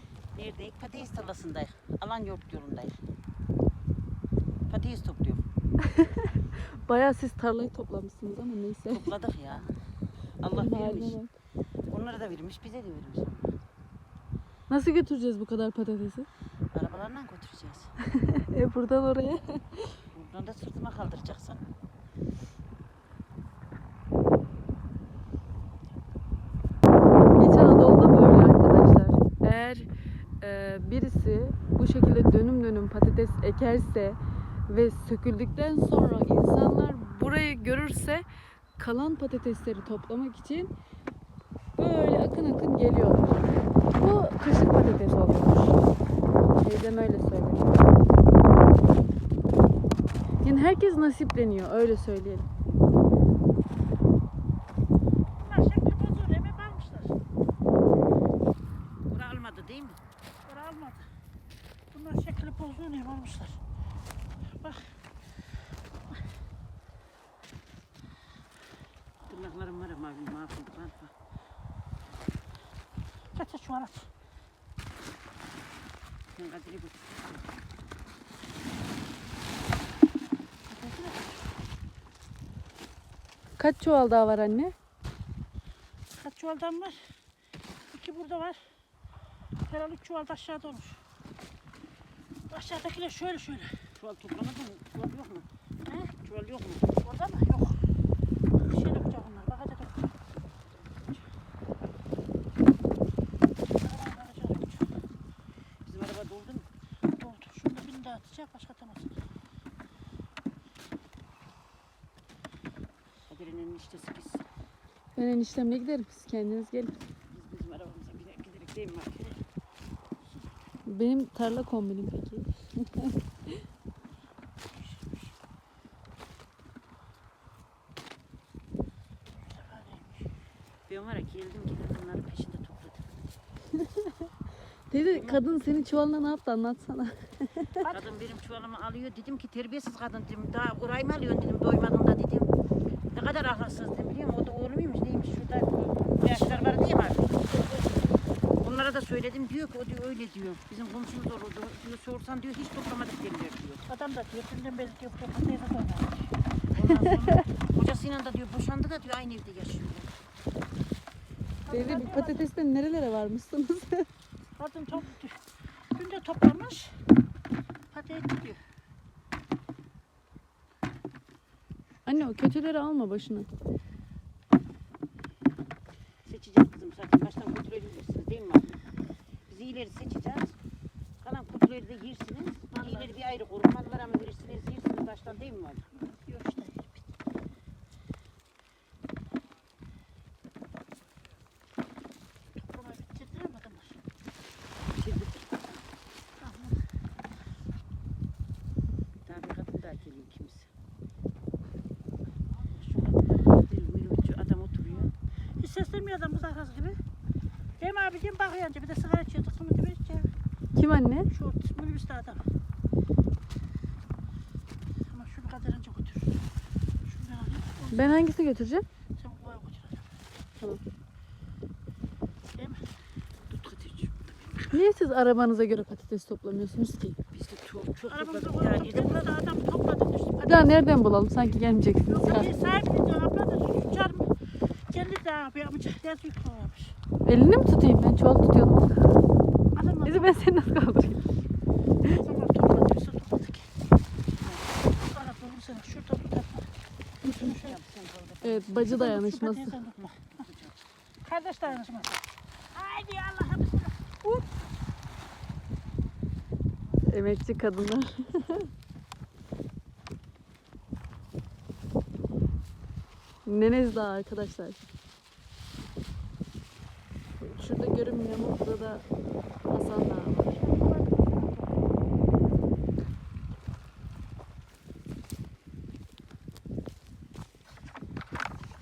Neredeyik? Patates tarlasındayız. Alan yurt yolundayız. Patates topluyorum. Bayağı siz tarlayı toplamışsınız ama neyse. Topladık ya. Allah vermiş. bak. Onlara da vermiş, bize de vermiş. Nasıl götüreceğiz bu kadar patatesi? Arabalarla götüreceğiz. E buradan oraya. Buradan da sırtıma kaldıracaksın. İç Anadolu'da böyle arkadaşlar. Eğer e, birisi bu şekilde dönüm dönüm patates ekerse ve söküldükten sonra insanlar burayı görürse kalan patatesleri toplamak için böyle akın akın geliyorlar. Bu kışlık patates oluyormuş. Teyzem öyle söyledi. Yani herkes nasipleniyor öyle söyleyelim. Bunlar şekli bozuyor. Hemen almışlar. Bura almadı değil mi? Para almadı. Bunlar şekli bozuyor. Hemen almışlar. Bak. Tırnaklarım var ama mavi mahvoldu. Bak bak. Şu araç. Sen Kadir'i götür. Kaç çuval daha var anne? Kaç çuvaldan var? İki burada var. Herhalde üç çuval da aşağıda olur. Aşağıdakiler şöyle şöyle. Çuval toplamadın mı? Çuval yok mu? He? Çuval yok mu? Orada mı? Yok. Şöyle yapacak onlar. Bak hadi dur. Bizim araba doldu mu? Doldu. Şunu da birini daha atacak. Başka atamaz. Kadir'in eniştesi biz. Ben eniştemle giderim. Siz kendiniz gelin. Biz bizim arabamıza biner giderek değil mi markete? Benim tarla kombinim peki. Ben var ya geldim geldim bunların peşinde topladım. Teyze kadın senin çuvalına ne yaptı anlatsana. Kadın benim çuvalımı alıyor. Dedim ki terbiyesiz kadın dedim. Daha orayı mı alıyorsun dedim doymadın da dedim. Ne kadar ahlaksız dedim biliyor musun? O da oğlumuymuş neymiş şurada var değil mi abi? Onlara da söyledim diyor ki o diyor öyle diyor. Bizim komşumuz olurdu diyor sorsan diyor hiç toplamadık derler diyor. Adam da diyor. Dünden beri diyor. Teyze koymamış. Ondan sonra kocasıyla da diyor boşandı da diyor aynı evde yaşıyorlar. Teyze bir patatesten nerelere varmışsınız? Kadın top, dün de toplamış. Patates diyor. Anne o kötüleri alma başına. Seçeceğiz kızım zaten baştan kontrol ediyorsunuz değil mi abi? Biz iyileri seçeceğiz. Kalan kutuları da yersiniz. İyileri bir ayrı korumadılar ama verirsiniz yersiniz baştan değil mi abi? Diyor işte. Seslenmiyor adam kız arkası gibi. Abicim bakıyor önce bir de sigara içiyor. Tıkımı içiyor. Kim anne? Şu minibüste adam. Ama şunu kadar önce götür. Şunu ben alayım. Ben hangisi götüreceğim? Sen kolay götür. Tamam. Değil mi? Tut Kadir'cim. Niye siz arabanıza göre patates toplamıyorsunuz ki? Biz de çok çok Aramızda topladık koyduk. Nerede Burada da adam topladı düştü. Bir daha nereden bulalım? Sanki gelmeyeceksiniz. Yok bir sahibi diyor abla da şu çarmı. Kendi de abi amca ders yıkamamış. Elini mi tutayım? Ben çuval tutuyordum. Adamlar Teyze ben seni nasıl kaldırayım? Evet bacı dayanışması. Kardeş dayanışması. Haydi Allah'a bismillah. Emekçi kadınlar. Nenez Dağı arkadaşlar. Şurada görünmüyor ama burada da Hasan Dağı var.